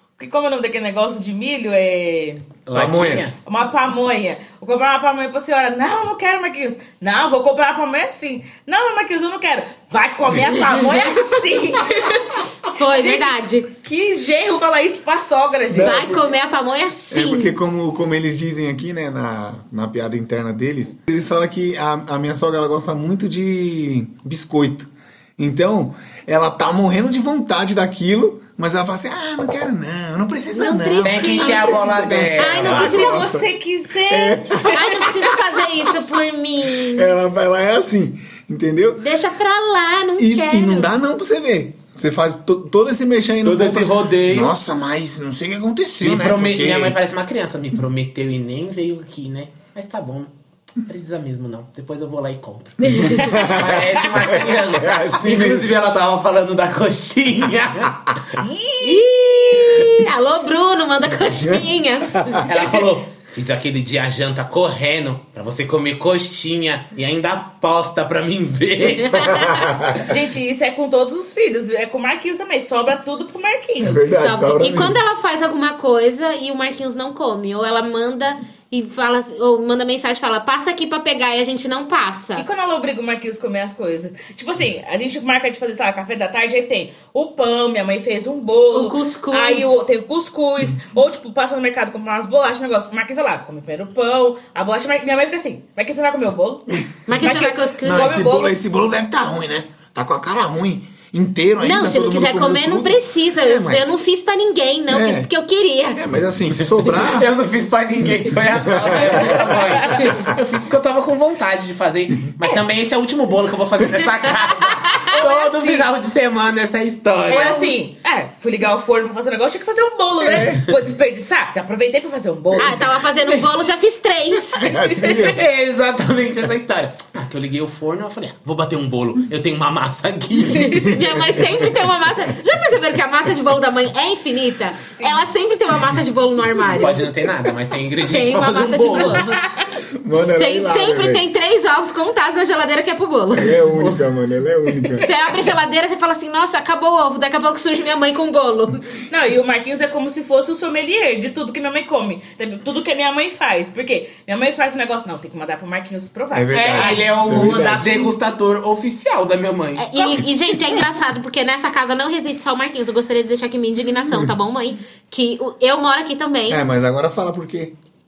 que- Como é o nome daquele negócio de milho? É. Latinha. Uma pamonha. Vou comprar uma pamonha pra senhora. Não, não quero, Marquinhos. Não, vou comprar uma pamonha sim. Não, mas Marquinhos, eu não quero. Vai comer a pamonha sim. Foi, verdade. que genro falar isso pra sogra, gente. Vai comer a pamonha É porque, sim. como, como eles dizem aqui, né, na, na piada interna deles, eles falam que a, a minha sogra ela gosta muito de biscoito. Então, ela tá morrendo de vontade daquilo, mas ela fala assim: ah, não quero não, não precisa Não não. precisa. Tem que encher Ah, a não bola precisa dela. não." Ai, não Ela Se precisa- gosta. você quiser. Ai, não precisa fazer isso por mim. Ela, ela é assim, entendeu? Deixa pra lá, não E, quero. e não dá não pra você ver. Você faz to- todo esse mexer aí no Todo esse rodeio. Nossa, mas não sei o que aconteceu, Me né? prome- porque- Minha mãe parece uma criança, me prometeu e nem veio aqui, né? Mas tá bom, não precisa mesmo não. Depois eu vou lá e compro. parece uma criança. É assim Inclusive, ela tava falando da coxinha. Ih, alô, Bruno, manda coxinhas. ela falou: fiz aquele dia a janta correndo pra você comer coxinha e ainda aposta pra mim ver. Gente, isso é com todos os filhos. É com o Marquinhos também. Sobra tudo pro É Marquinhos. verdade, Sobra. sobra E mesmo. quando ela faz alguma coisa e o Marquinhos não come, ou ela manda e fala, ou manda mensagem e fala, passa aqui pra pegar e a gente não E passa. quando ela obriga o Marquinhos a comer as coisas? Tipo assim, a gente marca de fazer, sei lá, café da tarde, aí tem o pão, minha mãe fez um bolo. O cuscuz. Aí o- tem o cuscuz. ou, tipo, passa no mercado, comprar umas bolachas, negócio. O Marquinhos vai lá, come primeiro o pão, a bolacha. Mar- Minha mãe fica assim, Marquinhos, você vai comer o bolo? Marquinhos, você vai comer o cuscuz? Não, come esse o bolo. bolo, esse bolo deve estar ruim, né? Tá com a cara ruim. Inteiro ainda. Não, se tá todo não mundo quiser comeu comer, não tudo. precisa. É, Eu- um mas- Eu não fiz pra ninguém, não. É. Fiz porque eu queria. É, mas assim, se sobrar. Eu não fiz pra ninguém, foi a nossa. Eu fiz porque eu tava com vontade de fazer. Mas também esse é o último bolo que eu vou fazer nessa casa. Todo final de semana essa é a Ou é história. assim, é, fui ligar o forno pra fazer um negócio, tinha que fazer um bolo, né? É. Vou desperdiçar, aproveitei pra fazer um bolo. Ah, eu tava fazendo um bolo, já fiz três. É exatamente essa história. Ah, que eu liguei o forno, eu falei, ah, vou bater um bolo. Eu tenho uma massa aqui. Minha mãe sempre tem uma massa. Já perceberam que a massa de bolo da mãe é infinita? Ela sempre tem uma massa de bolo no armário. Pode não ter nada, mas tem ingrediente Tem pra uma fazer massa um de bolo. bolo. Mano, ela é Tem, hilária, sempre velho. tem três ovos contados na geladeira que é pro bolo. Ela é única, mano. Ela é única. Você abre a geladeira e fala assim, nossa, acabou o ovo. Daqui a pouco surge minha mãe com o bolo. Não, e o Marquinhos é como se fosse o sommelier de tudo que minha mãe come. de Tudo que a minha mãe faz. Porque minha mãe faz um negócio, não, tem que mandar pro Marquinhos provar. É verdade. É, ele é Isso é o verdade. degustador oficial da minha mãe. É, E, e, gente, é engraçado, porque nessa casa não reside só o Marquinhos. Eu gostaria de deixar aqui minha indignação, tá bom, mãe? Que o- eu moro aqui também. É, mas agora fala por quê.